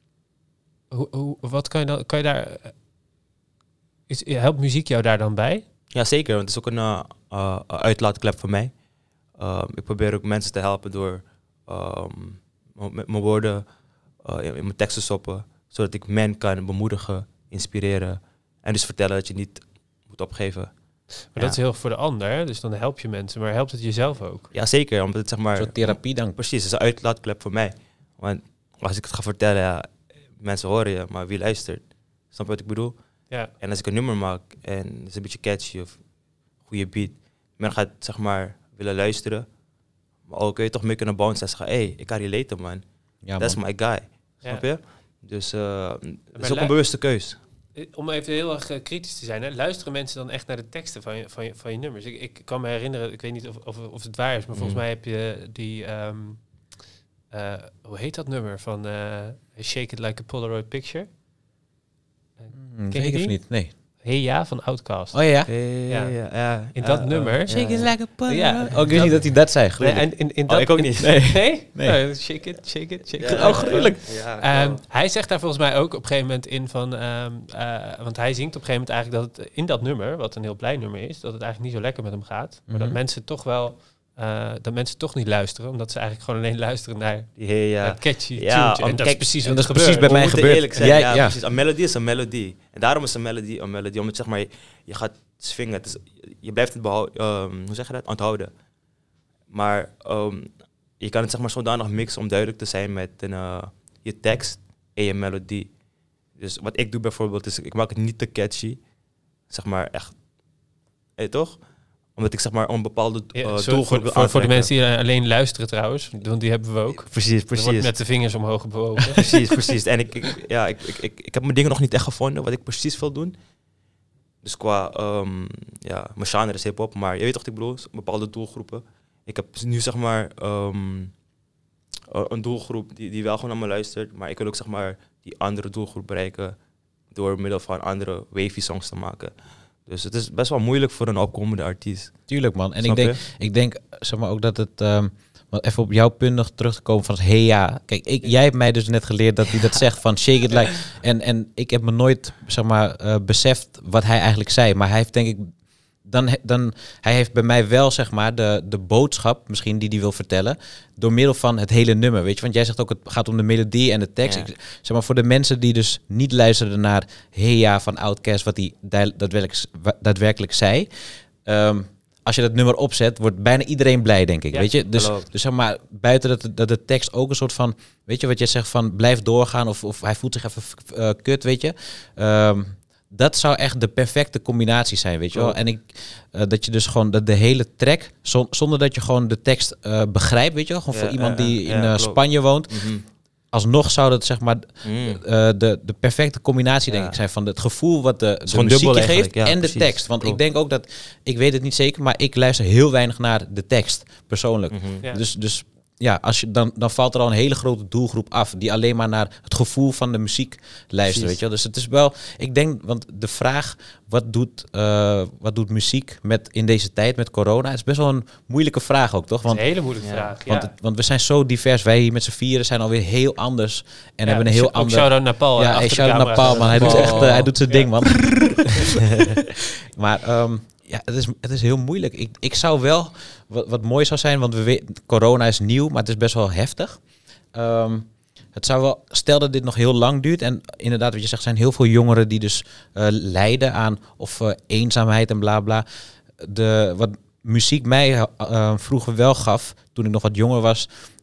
hoe, hoe, wat kan je dan, kan je daar, eh, is, helpt muziek jou daar dan bij? Ja, zeker. Want het is ook een uitlaatklep voor mij. Ehm, ik probeer ook mensen te helpen door ehm, met mijn woorden eh, in, in mijn teksten te stoppen. Zodat ik men kan bemoedigen, inspireren. En dus vertellen dat je niet moet opgeven. Maar Ja. dat is heel voor de ander, hè? dus dan help je mensen, maar helpt het jezelf ook? Ja, zeker. Omdat het zeg maar... Een soort therapie dan. Precies, het is een uitlaatklep voor mij. Want als ik het ga vertellen, ja, mensen horen je, maar wie luistert? Snap je wat ik bedoel? Ja, En als ik een nummer maak en het is een beetje catchy of goede beat, men gaat zeg maar willen luisteren. Maar ook kun je toch mee kunnen bouncen en zeggen, hé, hey, ik kan relaten man. Ja, man. my guy. Ja. Snap je? Dus eh, het is ook een bewuste keus. Eh, Om even heel erg eh, kritisch te zijn, hè? luisteren mensen dan echt naar de teksten van je, van je, van je nummers? Ik, ik kan me herinneren, ik weet niet of, of, of het waar is, maar volgens Mhm. mij heb je die, ehm, eh, hoe heet dat nummer van eh, Shake It Like a Polaroid Picture? Hmm, Ken je die? of niet? Nee. Hey ja, van Outcast. Oh ja, ja. Ja, ja, ja. In dat nummer, Shake it ja. like a. Ja, Oh, ik wist niet dat hij dat zei. Nee, en in, in Oh, dat, ik ook in- niet. Nee? nee? Nee. Oh, shake it, shake it, shake Ja, it. oh, gruwelijk. Ja, Ehm, hij zegt daar volgens mij ook op een gegeven moment in van, ehm, eh, want hij zingt op een gegeven moment eigenlijk dat het in dat nummer, wat een heel blij nummer is, dat het eigenlijk niet zo lekker met hem gaat, maar dat Mhm. mensen toch wel, eh, dat mensen toch niet luisteren, omdat ze eigenlijk gewoon alleen luisteren naar Die, hey, ja. het catchy Ja, om- En dat kijk, is precies wat dat er is precies gebeurt. bij mij gebeurt. eerlijk zijn. Jij- ja, ja. precies. Een melodie is een melodie. En daarom is een melodie een melodie. Omdat zeg maar, je, gaat swingen. Je blijft het behouden. ehm, hoe zeg je dat? Onthouden. Maar ehm, je kan het zeg maar zodanig mixen om duidelijk te zijn met een, eh, je tekst en je melodie. Dus wat ik doe bijvoorbeeld is, ik maak het niet te catchy. Zeg maar echt. Hey, toch? Omdat ik zeg maar een bepaalde Ja, eh, doelgroep voor, wil voor, voor de mensen die alleen luisteren trouwens, want die hebben we ook. Precies, precies. met de vingers omhoog bewogen. Precies, precies. En ik, ik, ja, ik, ik, ik, ik heb mijn dingen nog niet echt gevonden wat ik precies wil doen. Dus qua, ehm, ja, mijn genre is hip-hop, maar je weet toch wat ik bedoel? Bepaalde doelgroepen. Ik heb nu zeg maar ehm, eh, een doelgroep die, die wel gewoon naar me luistert, maar ik wil ook zeg maar die andere doelgroep bereiken door middel van andere wavy songs te maken. Dus het is best wel moeilijk voor een opkomende artiest. Tuurlijk, man. En ik denk, je? ik denk, zeg maar ook dat het. want even op jouw punt nog terug te komen van hey ja. Kijk, ik, jij hebt mij dus net geleerd dat hij dat zegt van shake it like. En, en ik heb me nooit, zeg maar, eh, beseft wat hij eigenlijk zei. Maar hij heeft denk ik. Dan, dan, hij heeft bij mij wel, zeg maar, de, de boodschap, misschien die hij wil vertellen, door middel van het hele nummer, weet je. Want jij zegt ook, het gaat om de melodie en de tekst. Ja. Ik, zeg maar, voor de mensen die dus niet luisterden naar Hey ja van Outkast, wat hij da- daadwerkelijk, daadwerkelijk zei. Ehm, als je dat nummer opzet, wordt bijna iedereen blij, denk ik. Ja, weet je? Dus, dus zeg maar, buiten dat, dat de tekst ook een soort van, weet je wat je zegt van blijf doorgaan of, of hij voelt zich even eh, kut, weet je. Ehm, dat zou echt de perfecte combinatie zijn, weet je wel. En ik, eh, dat je dus gewoon de, de hele track, zon- zonder dat je gewoon de tekst eh, begrijpt, weet je wel. Gewoon Ja, voor iemand ja, ja. die in Ja, eh. Spanje woont. Mhm. Alsnog zou dat zeg maar Mm. eh, de, de perfecte combinatie, denk Ja. ik, zijn van het gevoel wat de, de muziek geeft en de precies. tekst. Want ik denk ook dat, ik weet het niet zeker, maar ik luister heel weinig naar de tekst, persoonlijk. Mhm. Ja. Dus, dus ja, als je, dan, dan valt er al een hele grote doelgroep af. Die alleen maar naar het gevoel van de muziek luisteren. Weet je wel? Dus het is wel, ik denk, want de vraag, wat doet, eh, wat doet muziek met, in deze tijd met corona? is best wel een moeilijke vraag ook, toch? Want, is een hele moeilijke Ja. vraag. Ja. want, het- want we zijn zo divers. Wij hier met z'n vieren zijn alweer heel anders. En hebben een heel Ook ander... shout-out naar Paul. Ja, shout-out naar. Paul, man. Hij doet echt, eh, hij doet zijn Ja. ding, man. maar ehm, ja, het is, het is heel moeilijk. Ik, ik zou wel, wat, wat mooi zou zijn, want we weten, corona is nieuw, maar het is best wel heftig. Ehm, het zou wel, stel dat dit nog heel lang duurt en inderdaad, wat je zegt, zijn heel veel jongeren die dus eh, lijden aan of eh, eenzaamheid en bla bla. De, wat muziek mij eh, vroeger wel gaf, toen ik nog wat jonger was,